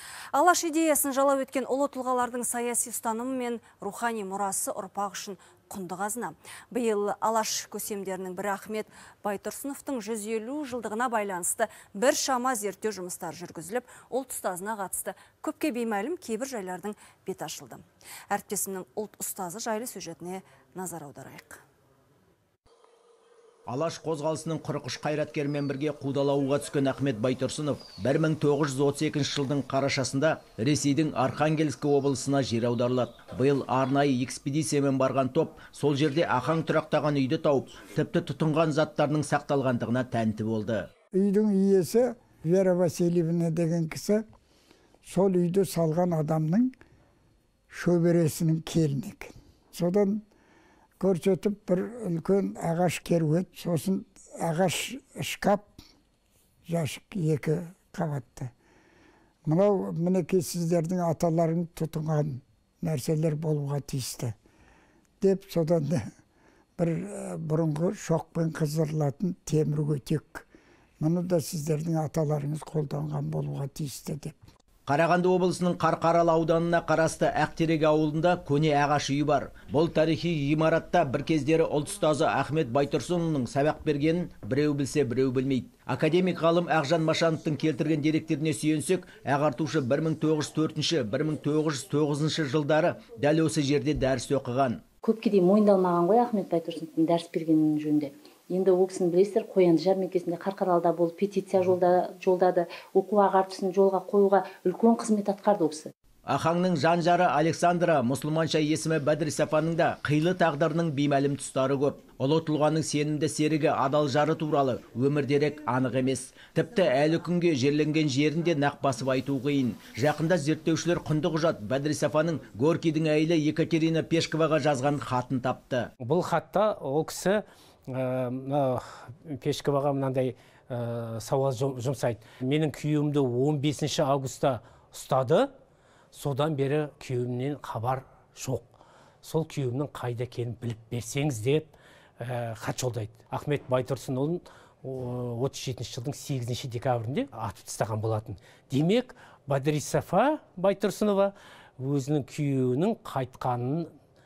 Алаш идеясын жалау өткен ұлы тұлғалардың саяси ұстанымы мен рухани мұрасы ұрпақ үшін құнды қазына. Биыл алаш көсемдерінің бір Ахмет Байтұрсыновтың 150 жылдығына байланысты бір шама зерттеу жұмыстар жүргізіліп, ұлт ұстазына қатысты көпке беймәлім кейбір жайлардың бет ашылды. Әріптесімнің ұлт ұстазы жайлы сюжетіне назар аударайық алаш қозғалысының 43 қайраткерімен бірге қудалауға түскен ахмет байтұрсынов 1932 жылдың қарашасында ресейдің архангельск облысына жер аударылады. Биыл арнайы экспедициямен барған топ сол жерде ахаң тұрақтаған үйді тауып тіпті тұтынған заттарының сақталғандығына тәнті болды. Үйдің иесі вера васильевна деген кісі сол үйді салған адамның шөбересінің келіні екен. Содан көрсетіп бір үлкен ағаш керует сосын ағаш шкаф жәшік екі қабатты. Мынау мінекей сіздердің аталарың тұтынған нәрселер болуға тиісті. Деп содан бір бұрынғы шоқпен қыздырылатын темір көтек. Мұны да сіздердің аталарыңыз қолданған болуға тиісті деп. Қарағанды облысының Қарқаралы ауданына қарасты Ақтерек ауылында көне ағаш үйі бар. Бұл тарихи ғимаратта бір кездері ұлт ұстазы Ахмет Байтұрсынұлының сабақ бергенін біреу білсе, біреу білмейді. Академик ғалым Ақжан Машановтың келтірген деректеріне сүйенсек, ағартушы 1904-1909 жылдары дәл осы жерде дәріс оқыған. Көпке дейін мойындалмаған ғой Ахмет Байтұрсыновтың дәріс бергенін жөнінде енді ол кісіні білесіздер қоянды жәрмеңкесінде қарқаралыда болып петиция жолда, жолдады оқу ағартушысын жолға қоюға үлкен қызмет атқарды ол кісі. Ахаңның жан жары александра мұсылманша есімі бәдір сапаның да қилы тағдырының беймәлім тұстары көп. Ұлы тұлғаның сенімді серігі адал жары туралы өмірдерек анық емес. Тіпті әлі күнге жерленген жерін де нақ басып айту қиын. Жақында зерттеушілер құнды құжат бәдір сапаның горкийдің әйелі екатерина пешковаға жазған хатын тапты. Бұл хатта ол кісі мына пешковаға мынандай сауал жұмсайды. Менің күйеуімді 15 августта ұстады. Содан бері күйеуімнен хабар жоқ. Сол күйеуімнің қайда екенін біліп берсеңіз деп хат жолдайды. Ахмет байтұрсынұлын 37 жылдың 8 декабрінде атып тастаған болатын. Демек бадрисафа байтұрсынова өзінің күйеуінің қайтқанын